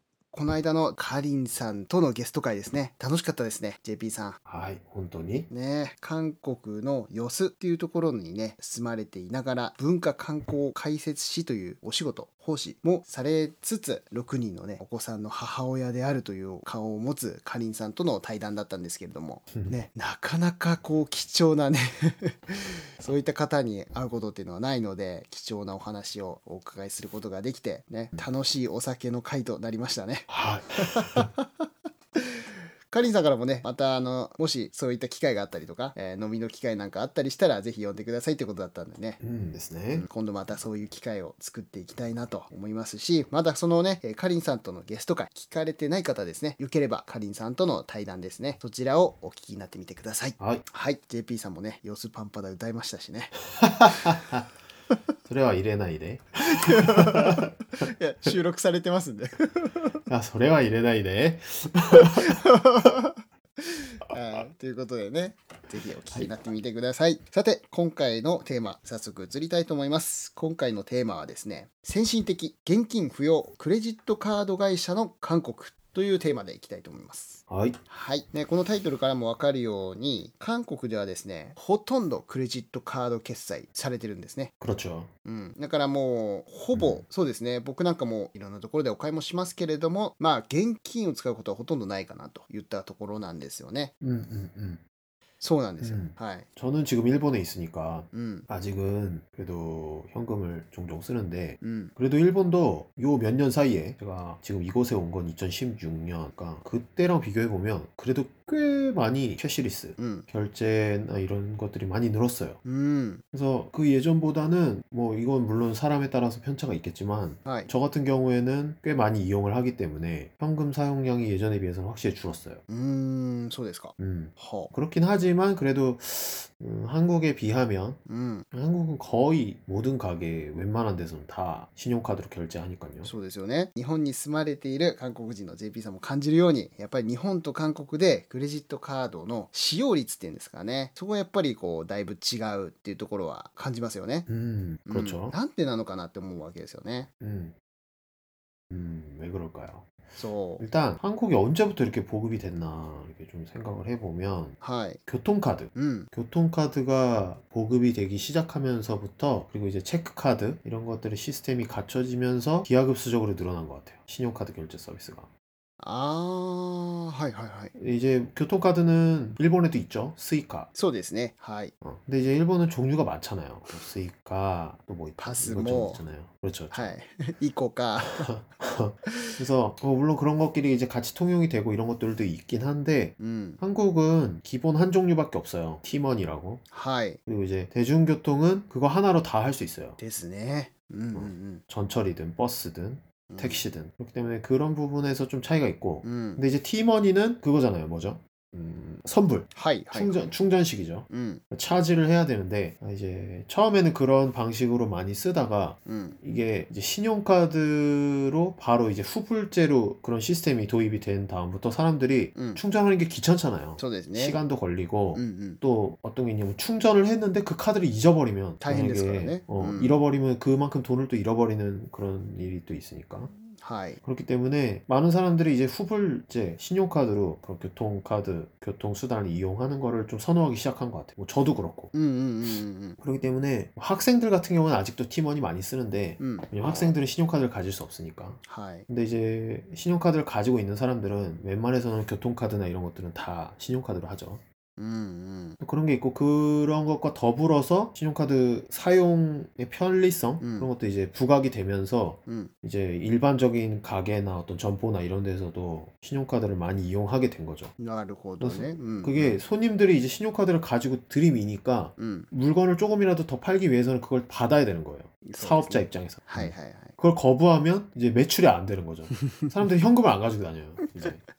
この間のかりんさんとのゲスト会ですね楽しかったですね JP さんはい、本当に。ねえ韓国のヨスっていうところにね住まれていながら文化観光解説士というお仕事奉仕もされつつ6人のねお子さんの母親であるという顔を持つかりんさんとの対談だったんですけれ どもねなかなかこう貴重なね そういった方に会うことっていうのはないので貴重なお話をお伺いすることができてね楽しいお酒の会となりましたね。はい。かりんさんからもね、またあの、もしそういった機会があったりとか、えー飲みの機会なんかあったりしたら、ぜひ呼んでくださいってことだったんでね。うんですうんね。今度またそういう機会を作っていきたいなと思いますし、またそのね、えーかりんさんとのゲスト会、聞かれてない方ですね、よければかりんさんとの対談ですね、そちらをお聞きになってみてください。はい。はい、JP さんもね、様子パンパだ歌いましたしね。それは入れないで。 いや、収録されてますんで。あ、それは入れないで。はいということでね、ぜひお聞きになってみてください。さて、今回のテーマ、早速移りたいと思います。今回のテーマはですね、先進的、現金不要、クレジットカード会社の韓国というテーマでいきたいと思います。はい。はい、ね、このタイトルからも分かるように韓国ではですねほとんどクレジットカード決済されてるんですね、クロチョ。うん、だからもうほうぼ、んそうですね僕なんかもいろんなところでお買いもしますけれどもまあ現金を使うことはほとんどないかなといったところなんですよね 음, 음, 음. そうなんですよ、うんはい、 저는 지금 일본에 있으니까 うん、 아직은 그래도 현금을 종종 쓰는데 うん、 그래도 일본도 요 몇 년 사이에 제가 지금 이곳에 온 건 2016년 그러니까 그때랑 비교해 보면 그래도 꽤 많이 캐시리스 うん、 결제나 이런 것들이 많이 늘었어요. うん、 그래서 그 예전보다는 뭐 이건 물론 사람에 따라서 편차가 있겠지만 はい、 저 같은 경우에는 꽤 많이 이용을 하기 때문에 현금 사용량이 예전에 비해서는 확실히 줄었어요. うーん、そうですか。 음. はあ、 그렇긴 하지만 그래도 음, 한국에 비하면 うん、 한국은 거의 모든 가게 웬만한 데서는 다 신용카드로 결제하니까요. そうですよね日本に住まれている韓国人の JP さんも感じるようにやっぱり日本と韓国でクレジットカードの使用率っていうんですかねそこはやっぱりこうだいぶ違うっていうところは感じますよね。 음, うん 그렇죠. なんでなのかなって思うわけですよね。 음. 음, 왜 그럴까요? そう。 일단 한국이 언제부터 이렇게 보급이 됐나 이렇게 좀 생각을 해보면 はい。 교통카드 うん。 교통카드가 보급이 되기 시작하면서부터 그리고 이제 체크카드 이런 것들의 시스템이 갖춰지면서 기하급수적으로 늘어난 것 같아요. 신용카드 결제 서비스가. あー、はいはいはい。 이제 교통카드는 일본에도 있죠. 스이카. そうですね。はい。 어. 근데 이제 일본은 종류가 많잖아요. 뭐 스이카 또뭐 파스모. 있잖아요. 그렇죠. はい。以降か。 그래서 어, 물론 그런 것끼리 이제 같이 통용이 되고 이런 것들도 있긴 한데 うん。 한국은 기본 한 종류밖에 없어요. 티먼이라고. はい。 그리고 이제 대중교통은 그거 하나로 다 할 수 있어요. ですね。うんうん 전철이든 버스든 うん。 택시든 그렇기 때문에 그런 부분에서 좀 차이가 있고 うん。 근데 이제 티머니는 그거잖아요 뭐죠 음, 선불 はいはい。 충전 충전식이죠 うん。 차지를 해야 되는데 아, 이제 처음에는 그런 방식으로 많이 쓰다가 うん。 이게 이제 신용카드로 바로 이제 후불제로 그런 시스템이 도입이 된 다음부터 사람들이 음. 네. 충전하는 게 귀찮잖아요 そうですね。 시간도 걸리고 うんうん。 또 어떤 게 있냐면 충전을 했는데 그 카드를 잊어버리면 다행인 만약에, 데스가네. 어, 음. 잃어버리면 그만큼 돈을 또 잃어버리는 그런 일이 또 있으니까 はい。 그렇기 때문에 많은 사람들이 이제 후불제 신용카드로 그런 교통카드 교통수단을 이용하는 거를 좀 선호하기 시작한 것 같아요 뭐 저도 그렇고 うんうんうん 그렇기 때문에 학생들 같은 경우는 아직도 팀원이 많이 쓰는데 うんうん。 왜냐면 학생들은 신용카드를 가질 수 없으니까 はい。 근데 이제 신용카드를 가지고 있는 사람들은 웬만해서는 교통카드나 이런 것들은 다 신용카드로 하죠 うん 또 그런 게 있고 그런 것과 더불어서 신용카드 사용의 편리성 음. 그런 것도 이제 부각이 되면서 うんうん。 이제 일반적인 가게나 어떤 점포나 이런 데서도 신용카드를 많이 이용하게 된 거죠. なるほどね。うん、 그게 손님들이 이제 신용카드를 가지고 들이미니까 うん、 물건을 조금이라도 더 팔기 위해서는 그걸 받아야 되는 거예요. そうですね 사업자 입장에서. はいはいはい。 그걸 거부하면 이제 매출이 안 되는 거죠. 사람들이 현금을 안 가지고 다녀요. 이제